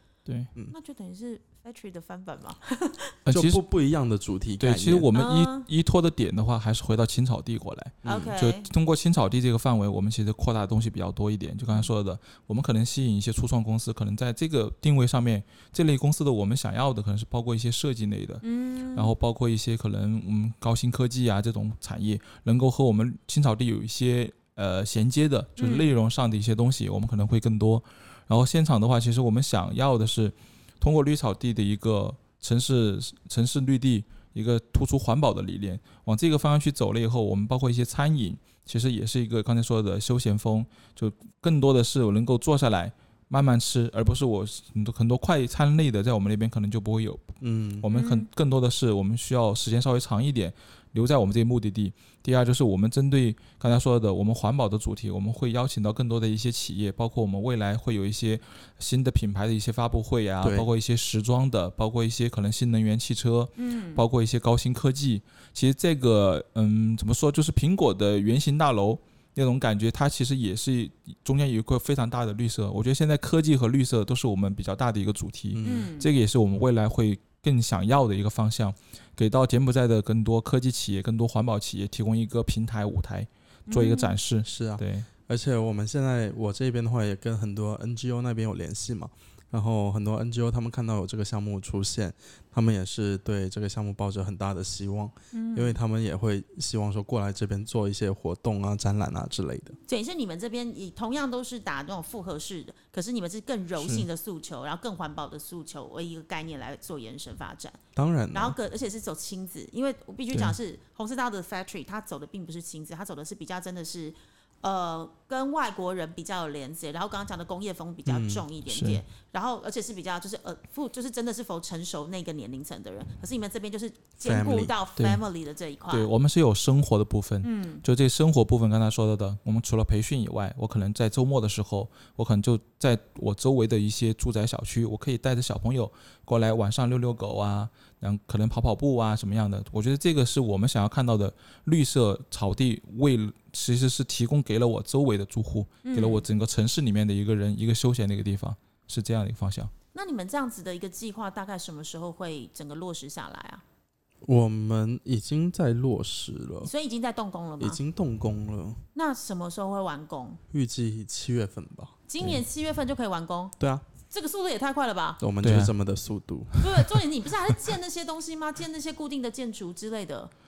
对对，那就等于是 Factory 的翻版嘛。呃，就其不实不一啊样的主题概对，念。其实我们嗯依依托的点的话，还是回到青草地过来。嗯 OK，就通过青草地这个范围，我们其实扩大的东西比较多一点。就刚才说的，我们可能吸引一些初创公司，可能在这个定位上面，这类公司的我们想要的可能是包括一些设计类的，嗯，然后包括一些可能嗯高新科技啊这种产业，能够和我们青草地有一些呃衔接的，就是嗯内容上的一些东西，我们可能会更多。然后现场的话，其实我们想要的是通过绿草地的一个城市城市绿地。一个突出环保的理念，往这个方向去走了以后，我们包括一些餐饮，其实也是一个刚才说的休闲风，就更多的是我能够坐下来慢慢吃，而不是我很多很多快餐类的在我们那边可能就不会有，嗯我们很嗯更多的是我们需要时间稍微长一点留在我们这些目的地。第二就是我们针对刚才说的我们环保的主题，我们会邀请到更多的一些企业，包括我们未来会有一些新的品牌的一些发布会啊，对包括一些时装的，包括一些可能新能源汽车，嗯，包括一些高新科技。其实这个，嗯，怎么说，就是苹果的圆形大楼那种感觉，它其实也是中间有一块非常大的绿色。我觉得现在科技和绿色都是我们比较大的一个主题，嗯，这个也是我们未来会更想要的一个方向，给到柬埔寨的更多科技企业、更多环保企业提供一个平台舞台，做一个展嗯示。是啊，对，而且我们现在我这边的话也跟很多 NGO 那边有联系嘛，然后很多 NGO 他们看到有这个项目出现，他们也是对这个项目抱着很大的希望，因为他们也会希望说过来这边做一些活动啊、展览啊之类的。对，是你们这边也同样都是打那种复合式的，可是你们是更柔性的诉求，然后更环保的诉求为一个概念来做延伸发展，当然然后嗯啦，个而且是走亲子，因为我必须讲是红色大道的 factory，它走的并不是亲子，它走的是比较真的是。呃，跟外国人比较有连接，然后刚刚讲的工业风比较嗯重一点是点，然后而且是比较就是呃，父就是真的是否成熟那个年龄层的人，可是你们这边就是兼顾 Family，到对 family 的这一块，对我们是有生活的部分，嗯，就这生活部分，刚才说到的，我们除了培训以外，我可能在周末的时候，我可能就在我周围的一些住宅小区，我可以带着小朋友过来晚上遛遛狗啊，然后可能跑跑步啊什么样的，我觉得这个是我们想要看到的绿色草地为其实是提供给了我周围的住户，给了嗯我整个城市里面的一个人一个休闲的一个地方，是这样的一个方向。那你们这样子的一个计划，大概什么时候会整个落实下来啊？我们已经在落实了，所以已经在动工了吗？哦已经动工了，那什么时候会完工？预计七月份吧。今年七月份就可以完工，对啊，！这个速度也太快了吧我们就对啊是这么的速度。不是，重点你不是还在建那些东西吗？建那些固定的建筑之类的。